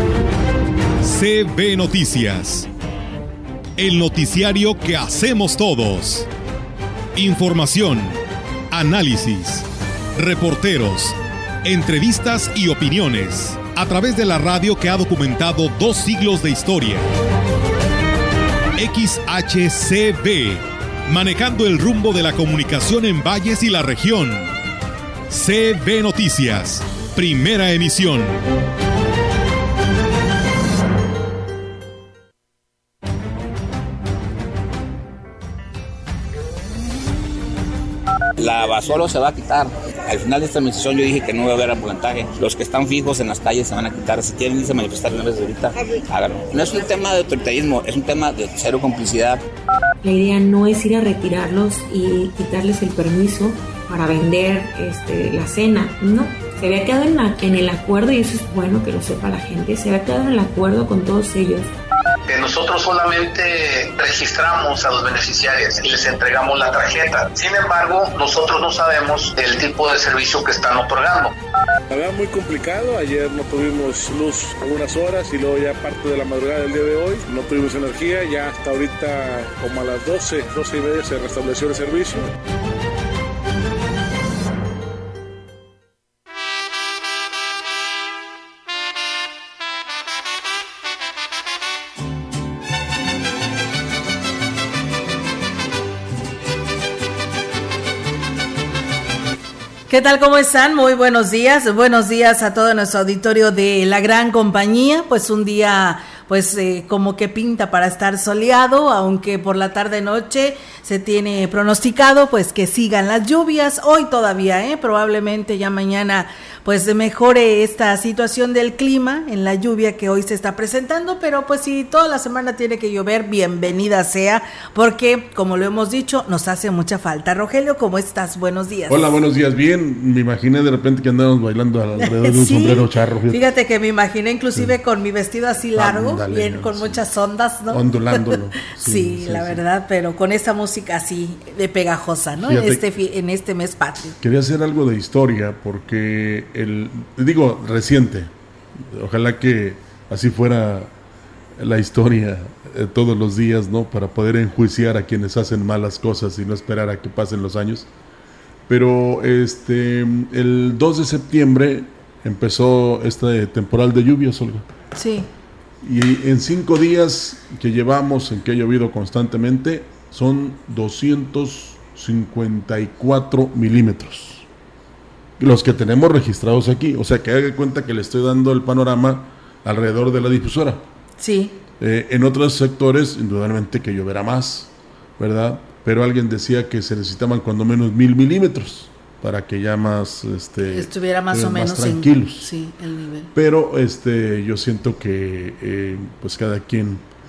CB Noticias. El noticiario que hacemos todos. Información, análisis, reporteros, entrevistas y opiniones a través de la radio que ha documentado dos siglos de historia. XHCB, manejando el rumbo de la comunicación en valles y la región. CB Noticias, primera emisión. La basura se va a quitar. Al final de esta administración yo dije que no va a haber ambulataje. Los que están fijos en las calles se van a quitar. Si quieren irse a manifestar una vez ahorita, háganlo. No es un tema de autoritarismo, es un tema de cero complicidad. La idea no es ir a retirarlos y quitarles el permiso para vender este, la cena, no. Se había quedado en, la, en el acuerdo, y eso es bueno que lo sepa la gente, se había quedado en el acuerdo con todos ellos nosotros solamente registramos a los beneficiarios y les entregamos la tarjeta. Sin embargo, nosotros no sabemos el tipo de servicio que están otorgando. La verdad muy complicado, ayer no tuvimos luz algunas horas y luego ya parte de la madrugada del día de hoy no tuvimos energía, ya hasta ahorita como a las 12, 12 y media se restableció el servicio. ¿Qué tal? ¿Cómo están? Muy buenos días. Buenos días a todo nuestro auditorio de la gran compañía. Pues un día pues eh, como que pinta para estar soleado, aunque por la tarde noche se tiene pronosticado pues que sigan las lluvias, hoy todavía, ¿eh? probablemente ya mañana pues mejore esta situación del clima en la lluvia que hoy se está presentando, pero pues si toda la semana tiene que llover, bienvenida sea, porque como lo hemos dicho, nos hace mucha falta. Rogelio, ¿cómo estás? Buenos días. Hola, buenos días. Bien, me imaginé de repente que andábamos bailando alrededor de un sombrero charro. Fíjate. que me imaginé inclusive con mi vestido así largo, bien con muchas ondas, ¿no? Ondulándolo. Sí, la verdad, pero con esa música así de pegajosa, ¿no? en este, en este mes patrio. Quería hacer algo de historia porque el, digo, reciente, ojalá que así fuera la historia eh, todos los días, ¿no? Para poder enjuiciar a quienes hacen malas cosas y no esperar a que pasen los años. Pero este, el 2 de septiembre empezó este temporal de lluvias, Olga. Sí. Y en cinco días que llevamos en que ha llovido constantemente, son 254 milímetros. Los que tenemos registrados aquí. O sea que haga cuenta que le estoy dando el panorama alrededor de la difusora. Sí. Eh, en otros sectores, indudablemente que lloverá más, ¿verdad? Pero alguien decía que se necesitaban cuando menos mil milímetros para que ya más este estuviera más o menos tranquilos sí el nivel pero este yo siento que eh, pues cada quien